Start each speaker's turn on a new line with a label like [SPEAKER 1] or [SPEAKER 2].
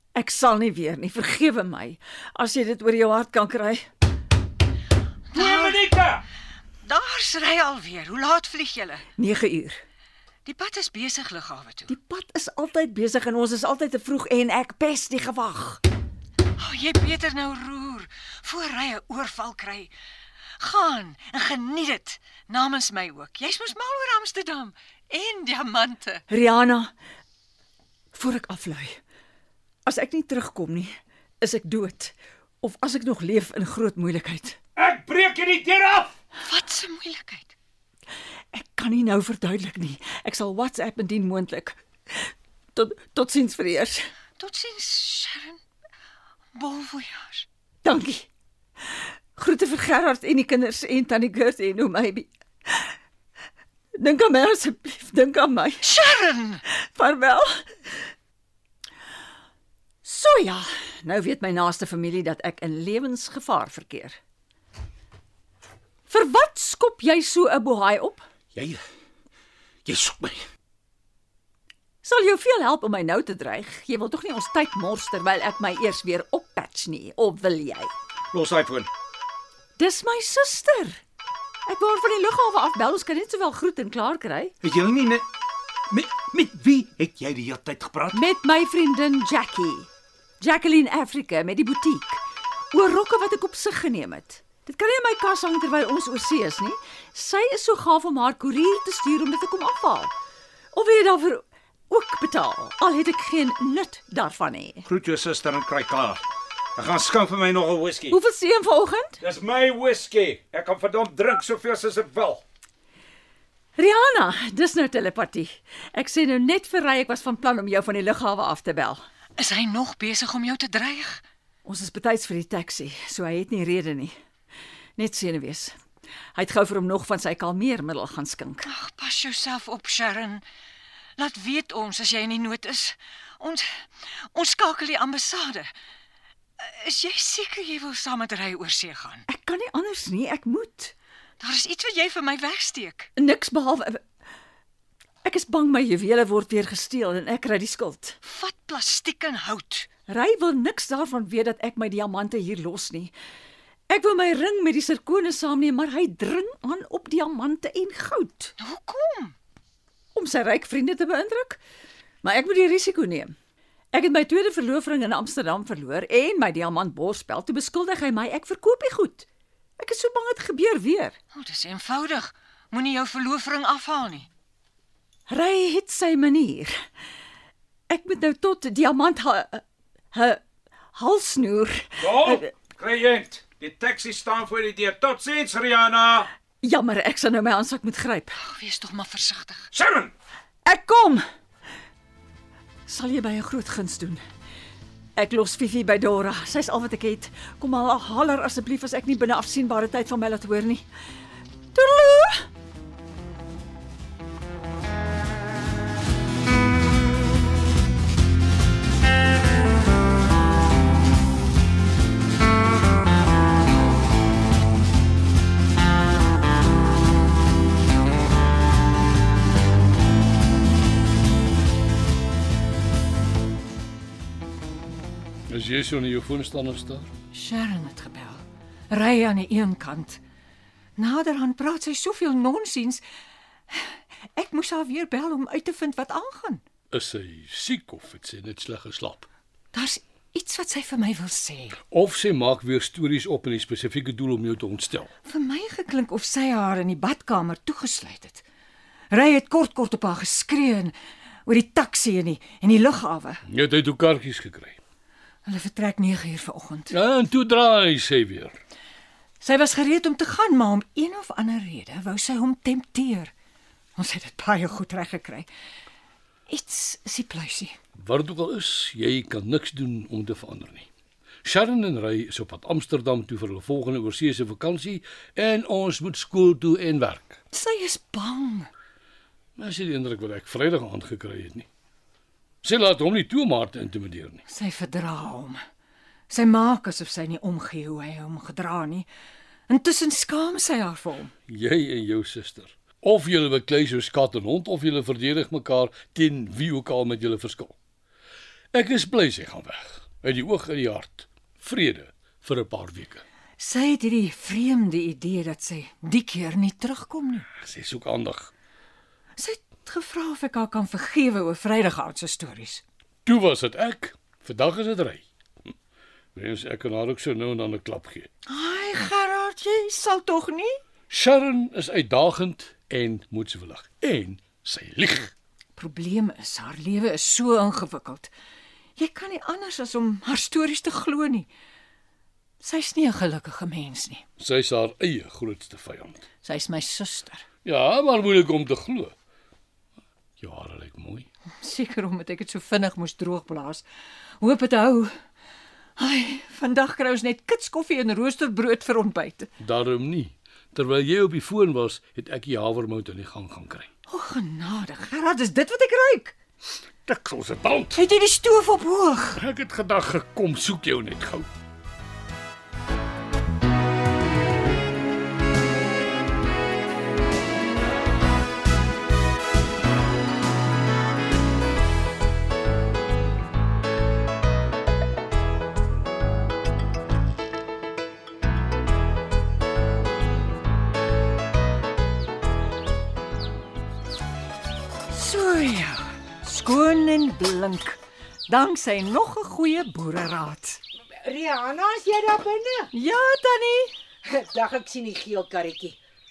[SPEAKER 1] Ek sal nie weer nie. Vergewe my as jy dit oor jou hart kan kry.
[SPEAKER 2] 2 minute.
[SPEAKER 3] Daar ry alweer. Hoe laat vlieg julle?
[SPEAKER 1] 9 uur.
[SPEAKER 3] Die pad is besig lughawe toe.
[SPEAKER 1] Die pad is altyd besig en ons is altyd te vroeg en ek pes die gewag.
[SPEAKER 3] O, oh, jy beter nou roer voor hy 'n oorval kry. Gaan en geniet dit namens my ook. Jy's mos mal oor Amsterdam en diamante.
[SPEAKER 1] Rihanna, voor ek aflui. As ek nie terugkom nie, is ek dood of as ek nog leef in groot moeilikheid.
[SPEAKER 2] Ek breek hierdie deur af.
[SPEAKER 3] Wat 'n moeilikheid.
[SPEAKER 1] Ek kan nie nou verduidelik nie. Ek sal WhatsApp indien moontlik. Tot totsiens vir eers.
[SPEAKER 3] Totsiens, Sharon. Bon voyage.
[SPEAKER 1] Dankie. Groete vir Gerard en die kinders en tannie Gert en oom Abby. Dink aan my asseblief, dink aan my.
[SPEAKER 3] Sharon,
[SPEAKER 1] Vaarwel. So ja, nou weet my naaste familie dat ek in lewensgevaar verkeer. Vir wat skop jy so 'n bohaai op?
[SPEAKER 2] Jy jy soek my.
[SPEAKER 1] Sal jou veel help om my nou te dreig. Jy wil tog nie ons tyd mors terwyl ek my eers weer oppatch nie, of wil jy?
[SPEAKER 2] Los daai foon.
[SPEAKER 1] Dis my suster. Ek word van die lughawe af bel, ons kan net sowel groet en klaar kry.
[SPEAKER 2] Het jy nie net met, met wie het jy die hele tyd gepraat?
[SPEAKER 1] Met my vriendin Jackie. Jacqueline Africa met die butiek. Oor rokke wat ek op sig geneem het. Dit kan nie in my kas hang terwyl ons oorsee is nie. Sy is so gaaf om haar koerier te stuur om dit te kom afhaal. Of wil jy daarvoor ook betaal? Al het ek geen nut daarvan nie.
[SPEAKER 2] Groet jou suster en kry klaar. Ek gaan skink vir my nog 'n whisky.
[SPEAKER 1] Hoeveel se een vanoggend?
[SPEAKER 2] Dis my whisky. Ek kan verdomp drink soveel as ek wil.
[SPEAKER 1] Rihanna, dis nou telepatie. Ek sê nou net vir ry ek was van plan om jou van die lughawe af te bel.
[SPEAKER 3] is hy nog besig om jou te dreig?
[SPEAKER 1] Ons is betyds vir die taxi, so hy het nie rede nie. Net senuwees. Hy het gou vir hom nog van sy kalmeermiddel gaan skink.
[SPEAKER 3] Ag, pas jouself op, Sharon. Laat weet ons as jy in die nood is. Ons ons skakel die ambassade. Eh, Is jy seker jy wil saam met ry oor see gaan?
[SPEAKER 1] Ek kan nie anders nie, ek moet.
[SPEAKER 3] Daar is iets wat jy vir my wegsteek.
[SPEAKER 1] Niks behalwe Ek is bang my juwele word weer gesteel en ek kry die skuld.
[SPEAKER 3] Vat plastiek en hout.
[SPEAKER 1] Ry wil niks daarvan weet dat ek my diamante hier los nie. Ek wil my ring met die sirkone saamneem, maar hy dring aan op diamante en goud
[SPEAKER 3] Nou, Hoekom?
[SPEAKER 1] om sy ryk vriende te beïndruk. Maar ek moet die risiko neem. Ek het my tweede verloofring in Amsterdam verloor en my diamant borsbel. Toe beskuldig hy my ek verkoop die goed. Ek is so bang dit gebeur weer.
[SPEAKER 3] O, oh, dis eenvoudig. Moenie jou verloofring afhaal nie.
[SPEAKER 1] Ry het sy manier. Ek moet nou tot diamant ha, ha, halsnoer.
[SPEAKER 2] Kom, kliënt. Die taxi staan voor die deur. Totsiens, Rihanna.
[SPEAKER 1] Jammer, ek sal nou my handsak moet gryp.
[SPEAKER 3] Ag, wees tog maar versigtig.
[SPEAKER 2] Sharon.
[SPEAKER 1] Ek kom. Sal jy by 'n groot guns doen. Ek los Fifi by Dora. Sy's al wat ek het. Kom al haler asseblief as ek nie binne afsienbare tyd van my laat hoor nie. Toedeloe.
[SPEAKER 4] As jy so in jou foon staan en staar.
[SPEAKER 3] Sharon het gebel. Ry aan die een kant. Naderhand praat sy soveel nonsens. Ek moes haar weer bel om uit te vind wat aangaan.
[SPEAKER 4] Is sy siek of het sy net sleg geslaap?
[SPEAKER 3] Daar's iets wat sy vir my wil sê.
[SPEAKER 4] Of sy maak weer stories op met 'n spesifieke doel om jou te ontstel?
[SPEAKER 3] Vir my geklink of sy haar in die badkamer toegesluit het. Ry het kort kort op haar geskree en oor die taxi en die en die lughawe.
[SPEAKER 4] Jy het uit jou kaartjies gekry. Ja,
[SPEAKER 3] Hulle vertrek 9uur vanoggend.
[SPEAKER 4] En toe draai sy weer.
[SPEAKER 3] Sy was gereed om te gaan, maar om een of ander rede wou sy hom tempteer. Ons het dit baie goed reg gekry. Iets is die pluisie.
[SPEAKER 4] Wat dit ook al is, jy kan niks doen om te verander nie. Sharon en Ray is op pad Amsterdam toe vir hulle volgende oorseese vakansie en ons moet skool toe en werk.
[SPEAKER 3] Sy is bang.
[SPEAKER 4] Maar as jy die indruk wat ek Vrydag aand gekry het nie. Sy laat hom nie toe om haar te intimideer nie.
[SPEAKER 3] Sy verdra hom. Sy maak asof sy nie omgee hoe hy hom gedra nie. Intussen skaam sy haar vir hom.
[SPEAKER 4] Jy en jou suster. Of julle beklei soos kat en hond of julle verdedig mekaar teen wie ook al met julle verskil. Ek is bly sy gaan weg. Uit die oog uit die hart. Vrede vir 'n paar weke.
[SPEAKER 3] Sy het hierdie vreemde idee dat sy die keer nie terugkom nie.
[SPEAKER 4] Sy soek aandag.
[SPEAKER 3] Sy het gevra of ek haar kan vergewe oor Vrydag aand se stories.
[SPEAKER 4] Toe was dit ek, vandag is dit ry. Mens ek kan haar ook so nou en dan 'n klap gee.
[SPEAKER 3] "Ai, Gerard, jy sal tog nie?"
[SPEAKER 4] Sharon is uitdagend en moedswillig en sy lieg.
[SPEAKER 3] Probleem is haar lewe is so ingewikkeld. Jy kan nie anders as om haar stories te glo nie. Sy's nie 'n gelukkige mens nie.
[SPEAKER 4] Sy's haar eie grootste vyand.
[SPEAKER 3] Sy's my suster.
[SPEAKER 4] Ja, maar moeilik om te glo. Jou hare lyk mooi.
[SPEAKER 3] Seker omdat ek dit so vinnig moes droogblaas.
[SPEAKER 1] Hoop dit hou. Ai, vandag kry ons net kitskoffie en roosterbrood vir ontbyt.
[SPEAKER 4] Daarom nie. Terwyl jy op die foon was, het ek die havermout in die gang gaan kry.
[SPEAKER 1] O genade, Gerard, is dit wat ek ruik?
[SPEAKER 4] Stiksel se tand.
[SPEAKER 1] Het jy die stoof op hoog?
[SPEAKER 4] Ek het gedag gekom soek jou net gou.
[SPEAKER 1] So ja, skoon en blink. Danksy nog 'n goeie boereraad.
[SPEAKER 5] Rihanna, is jy daar binne?
[SPEAKER 1] Ja, Tannie,
[SPEAKER 5] Dag ek sien die geel karretjie.